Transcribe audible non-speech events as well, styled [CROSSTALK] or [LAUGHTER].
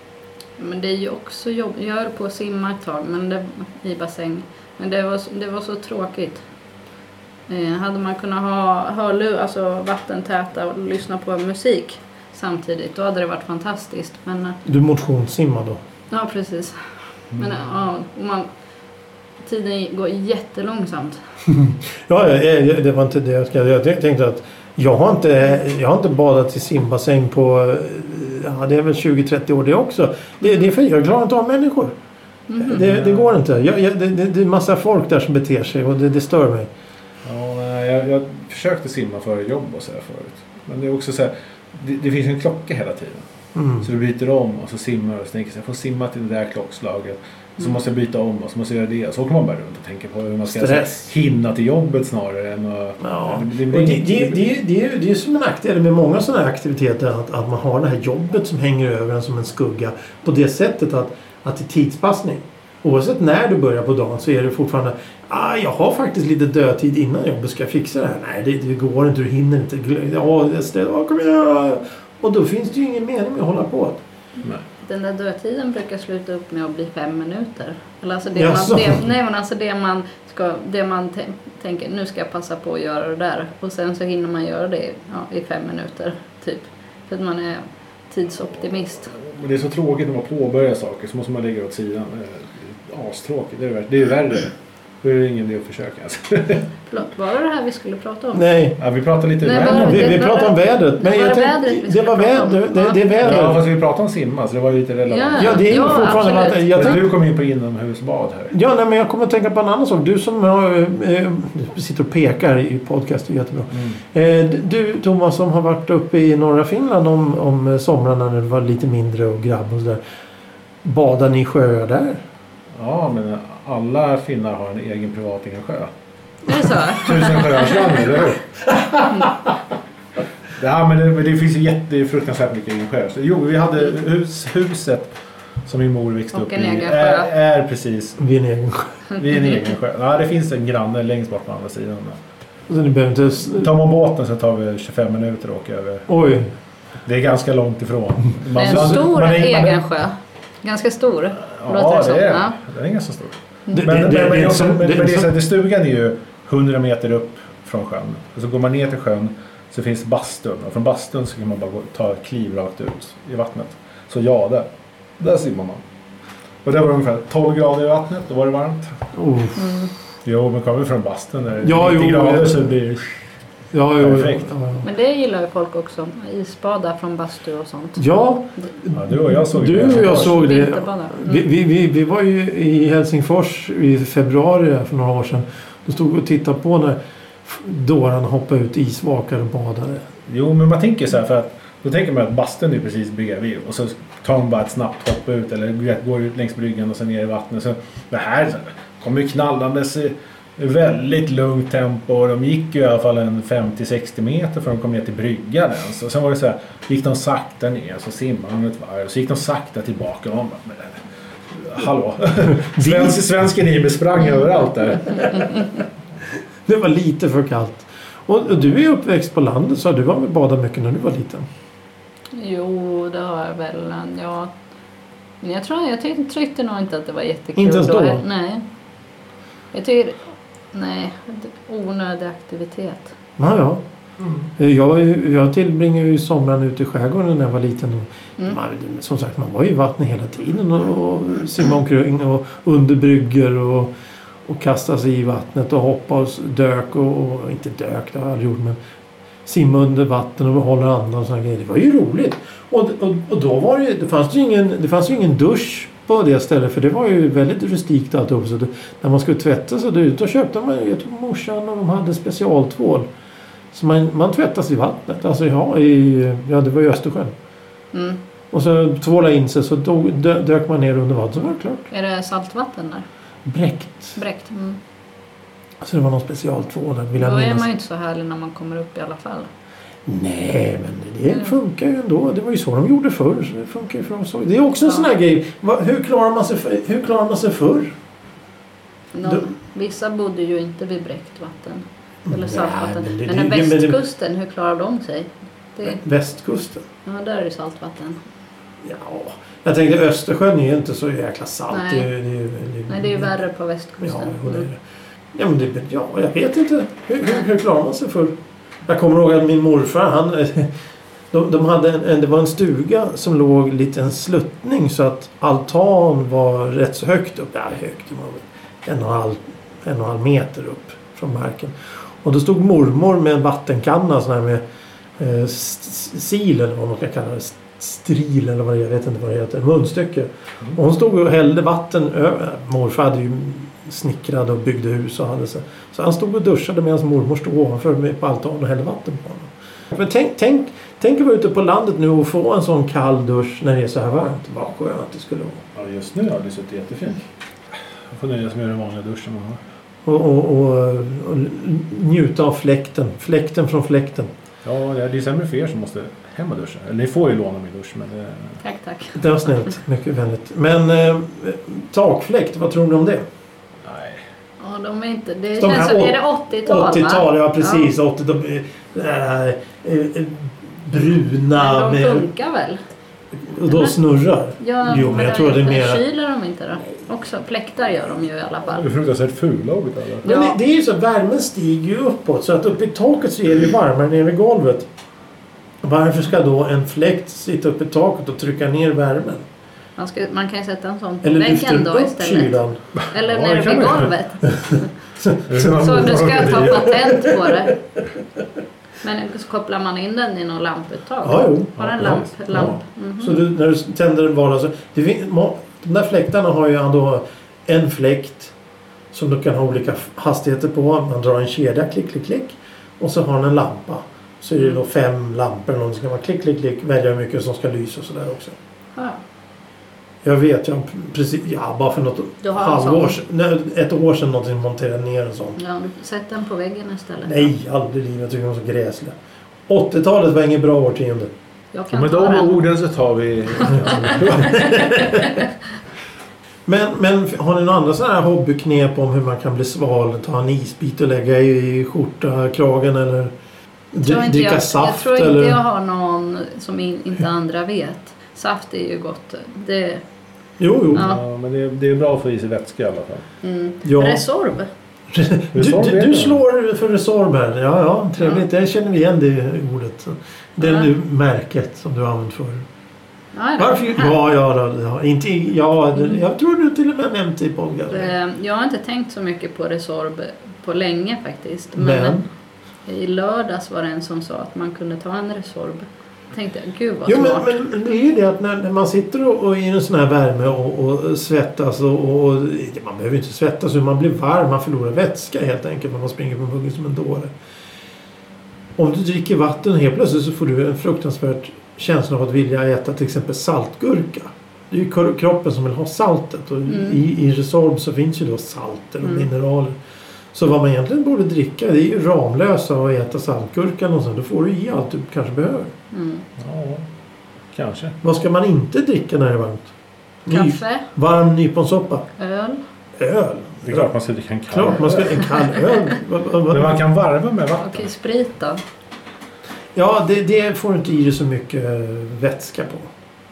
Men det är ju också jobb. Jag höll på att simma ett tag men det, i bassäng. Men det var, så- det var så tråkigt. Eh, hade man kunnat ha hörlur, alltså vattentäta och lyssna på musik samtidigt då hade det varit fantastiskt. Men eh, Du motionssimmar då? ja, precis. Men, Mm. eh, ja, och man, tiden går jättelångsamt. Ja, ja, ja, det var inte det jag ska... Jag tänkte att jag har inte, jag har inte badat i simbassäng på... eh, Ja, det är väl 20-30 år det också. Det, det är för, jag klarar inte av människor. Mhm. Det, det går inte. Jag, jag, det, det det är massa folk där som beter sig och det, det stör mig. Ja, nej, jag, jag försökte simma före jobb och sådär förut. Men det är också så här, det, det finns en klocka hela tiden. Mm. Så du byter om och så simmar och så tänker jag, så här, jag får simma till det där klockslaget. Så Mm. måste jag byta om och så måste jag göra det. Så åker man bara runt och tänker på hur man ska Stress. så här, hinna till jobbet snarare än att... Ja. Det blir- Och det, det, det, det, det är ju det är ju som en nackdel med många sådana här aktiviteter att, att man har det här jobbet som hänger över en som en skugga på det sättet att, att det är tidspassning. Oavsett när du börjar på dagen så är det fortfarande ah, jag har faktiskt lite dödtid innan jobbet. Ska jag fixa det här? Nej, det, det går inte. Du hinner inte. Glö- Ja, jag ställer, ja, kom igen. Och då finns det ju ingen mening med att hålla på. Nej. Den där dödtiden brukar sluta upp med att bli fem minuter. Eller alltså det, Jaså? man, det, nej, men alltså det man, ska, det man tän- tänker, nu ska jag passa på att göra det där. Och sen så hinner man göra det ja, i fem minuter, typ. För att man är tidsoptimist. Men det är så tråkigt när man påbörjar saker så måste man lägga åt sidan. Eh, Astråkigt. Det är värre. Det är värre. Då är det ingen idé att försöka. Alltså. [LAUGHS] Förlåt, var det det här vi skulle prata om? Nej. Ja, vi pratar lite... Nej, väder. bara- Vi, vi det- pratar om vädret. det Men var jag vädret tänkte- vi det skulle var prata om. vädret. Det, det är Ja. Ja, vädret. fast vi pratar om simma så det var ju lite relevant. Ja, det är ju Ja, fortfarande... vad- absolut. Jag Men tänkte, Du kom in på inomhusbad här. Ja, nej, men jag kommer att tänka på en annan sak. Du som har, eh, du sitter och pekar i podcast, det är jättebra. Eh, du Thomas som har varit uppe i norra Finland om, om somrarna när du var lite mindre och grabb och sådär. Badar ni i sjöar där? Ja, men alla finnar har en egen privat egen sjö. Är det så? Tusen sjöarsland, eller hur? Ja, men det, men det finns ju jätte, det är fruktansvärt mycket egen sjö. Så, jo, vi hade hus, huset som min mor växte Och upp i. en egen sjö. Är, är precis Vid en egen sjö. vid en egen sjö. Ja, det finns en granne längst bort på andra sidan. Så ni behöver inte... s- Tar man båten så tar vi 25 minuter och åker över. Oj. Det är ganska långt ifrån. Man, Det är en stor man- man- egen sjö. Ganska stor, låter Ja, det som. det är Ja. Den är ganska stor. Det, Men, men, det, det, men, det, är men, som- men, det, det är så är att stugan är ju 100 meter upp från sjön. Och så går man ner till sjön så finns bastun. Och från bastun så kan man bara gå, ta ett kliv rakt ut i vattnet. Så ja, där, där simmar man. Och där var det ungefär 12 grader i vattnet. Då var det varmt. som- oh. Mm. Jo, men kommer vi från bastun där det är Ja, 90 jo, grader det- så blir det... Ja, jo, ja, Perfekt. ja. Men det gillar ju folk också. Isbada från bastu och sånt. ja, Ja, du och jag såg du det. och jag såg det. Vinterbada. Vi, Mm. vi, vi, vi var ju i Helsingfors i februari där för några år sedan. Då stod vi och tittade på när f- dårarna hoppade ut isvakar och badade. Jo, men man tänker så här för att då tänker man att bastun är precis bredvid och så tar man bara ett snabbt hopp ut eller du vet, går ut längs bryggan och sen ner i vattnet. Så det här så här, kommer ju knallandes i väldigt lugnt tempo och de gick ju i alla fall en 50-60 meter för de kom ner till bryggan ens. Och sen var det så här, gick de sakta ner så simmade de ett varv så gick de sakta tillbaka och man bara, men, Hallå! [LAUGHS] Svensk, svensken i mig sprang överallt där. Det var lite för kallt. Och, och du är uppväxt på landet så du var med bada mycket när du var liten. Jo, det har jag väl. Ja. Men jag tror jag tyckte, tyckte nog inte att det var jättekul. Inte ens då? Nej. Jag tycker... Nej, det- onödig aktivitet. Ja, ja. Jag, jag tillbringade ju somrarna ute i skärgården när jag var liten. Och Mm. man, som sagt, man var ju i vattnet hela tiden och, och simmade omkring och under bryggor och, och kastade sig i vattnet och hoppade och s- dök och, och inte dök, det har jag aldrig gjort, men simma under vatten och hålla andan och såna grejer. Det var ju roligt. Och, och, och då var det, ju- det, fanns det, ju ingen, det fanns ju ingen dusch på det stället för det var ju väldigt rustikt alltihop. Så det, när man skulle tvätta sig då, då köpte man, jag tror morsan och de hade specialtvål. Så man, man tvättas i vattnet, alltså ja, i, ja det var i Östersjön. Mm. Och så tvåla in sig så dog, dö, dök man ner under vattnet så var det klart. Är det saltvatten där? Bräckt. Bräckt? Mm. Så det var någon specialtvål där, vill Då jag är minnas. man ju inte så härlig när man kommer upp i alla fall. Nej, men det Mm. funkar ju ändå. Det var ju så de gjorde förr. Så det funkar ju för oss. Det är också en sån här grej. Va- Hur klarar man sig, för, hur klarar man sig förr? Någon, Då- Vissa bodde ju inte vid bräckt vatten. Eller Nej, men saltvatten. det- men den det- men det- västkusten, hur klarar de sig? Det, Västkusten. ja, där är det saltvatten. Ja, jag tänkte Östersjön är ju inte så jäkla salt. Nej. Det, är- det, är- Nej, det är ju ja, värre på Mm. Ja, västkusten. jo, det är det. Ja, men det, ja, jag vet inte. Hur, hur, hur klarar man sig för... Jag kommer ihåg att min morfar, han... [LAUGHS] De, de hade en, en, det var en stuga som låg lite en sluttning så att altan var rätt så högt upp. Ja, högt. Det var väl en och en halv, en och en halv meter upp från marken. Och då stod mormor med en vattenkanna sån här med eh, s- s- sil eller vad man ska kalla det. s- Stril eller vad det är. Jag vet inte vad det heter. Munstycke. Och hon stod och hällde vatten över. Morfar hade ju snickrade och byggde hus och hade så. Så han stod och duschade medan mormor stod ovanför mig på altanen och hällde vatten på honom. Men tänk, tänk, tänk att vara ute på landet nu och få en sån kall dusch när det är så här varmt. Vad skönt det skulle vara. Ja, just nu har det suttit jättefint. Jag får nöja sig med den vanliga duschen man har. Och, och, och, och njuta av fläkten. Fläkten från fläkten. Ja, det är ju sämre för er som måste hem och duscha. Eller ni får ju låna min dusch, men eh, det... Tack, tack. Det var snällt. Mycket vänligt. Men eh, takfläkt, vad tror du om det? Nej. Ja, de är inte... Det De här känns som... åt- Är det 80-tal? va? 80-tal, ja precis. 80, de, eh, eh, bruna Men de med- funkar väl? Och då snurrar? Ja, jo, men jag tror det är mer... Kyler de inte då? Också fläktar gör de ju i alla Det är fall. fruktansvärt alltså. fula ord alla. Men Ja. det, det är ju så, värmen stiger ju uppåt så att uppe i taket så är det ju varmare än nere vid golvet. Varför ska då en fläkt sitta uppe i taket och trycka ner värmen? Man, ska, man kan ju sätta en sån på Eller väggen lyfter då upp istället. kylan? Eller Ja, nere det kan vid man ju. golvet. Så nu ska jag ta patent på det. Men så kopplar man in den i någon lamputtag. Ja, jo. Har en Ja, lamp. visst. lamp. Mhm. Så du, när du tänder en vara så... Det, fin- må- de där fläktarna har ju då en fläkt som du kan ha olika f- hastigheter på. Man drar en kedja, klick, klick, klick. Och så har den en lampa. Så är det då fem lampor. Och så ska man klick, klick, klick välja hur mycket som ska lysa och sådär också. Ja. Jag vet, jag precis, ja, bara för något Du har en halvår sån. sedan, nej, ett år sedan någonting monterade ner en sån. Ja, sätt den på väggen istället. Nej, aldrig i livet. Jag tycker de är så gräsliga. 80-talet var inget bra årtionde. Jag kan Men ta den. de orden så tar vi... Men, men har ni några andra sådana här hobbyknep om hur man kan bli sval? Ta en isbit och lägga i skjorta, kragen eller Jag tror dri- inte dricka jag, jag saft? tror inte eller? jag har någon som in, inte andra vet. Saft är ju gott. Det, Jo, jo. Ja. Ja, men det är, det är bra att få i sig vätska i alla fall. mm. Ja. Resorb. Du, Resorb du, är du det. slår för Resorb här. Ja, ja, trevligt. Jag känner igen det ordet. Det Ja. är nu märket som du har använt förr. Ja, ja. Varför? Ja, ja, ja, ja. Inte, i- ja det- jag tror du till och med nämnt det i podden. Mm. Eh, Jag har inte tänkt så mycket på Resorb på länge faktiskt. Men? Men, i lördags var det en som sa att man kunde ta en Resorb. Tänkte jag, gud vad Jo, smart. men, men men det är ju det att när, när man sitter och, och i en sån här värme och, och svettas och, och och- man behöver ju inte svettas men man blir varm, man förlorar vätska helt enkelt när man springer på muggen som en dåre. Om du dricker vatten helt plötsligt så får du en fruktansvärd känsla av att vilja äta till exempel saltgurka. Det är ju kro- kroppen som vill ha saltet och i, i Resorb så finns ju då salter och Mm. mineraler. Så vad man egentligen borde dricka det är ju Ramlösa och äta saltgurka och sånt. Då får du i allt du kanske behöver. mm. Ja, kanske. Vad ska man inte dricka när det är varmt? Ny- Kaffe, Varm nyponsoppa. öl. Öl. Det är klart man ska dricka en kall. Klart man ska en kall öl. Va- va- va- Men man kan varva med Okej, vatten. sprit då. Ja, det, det får du inte i dig så mycket eh, vätska på.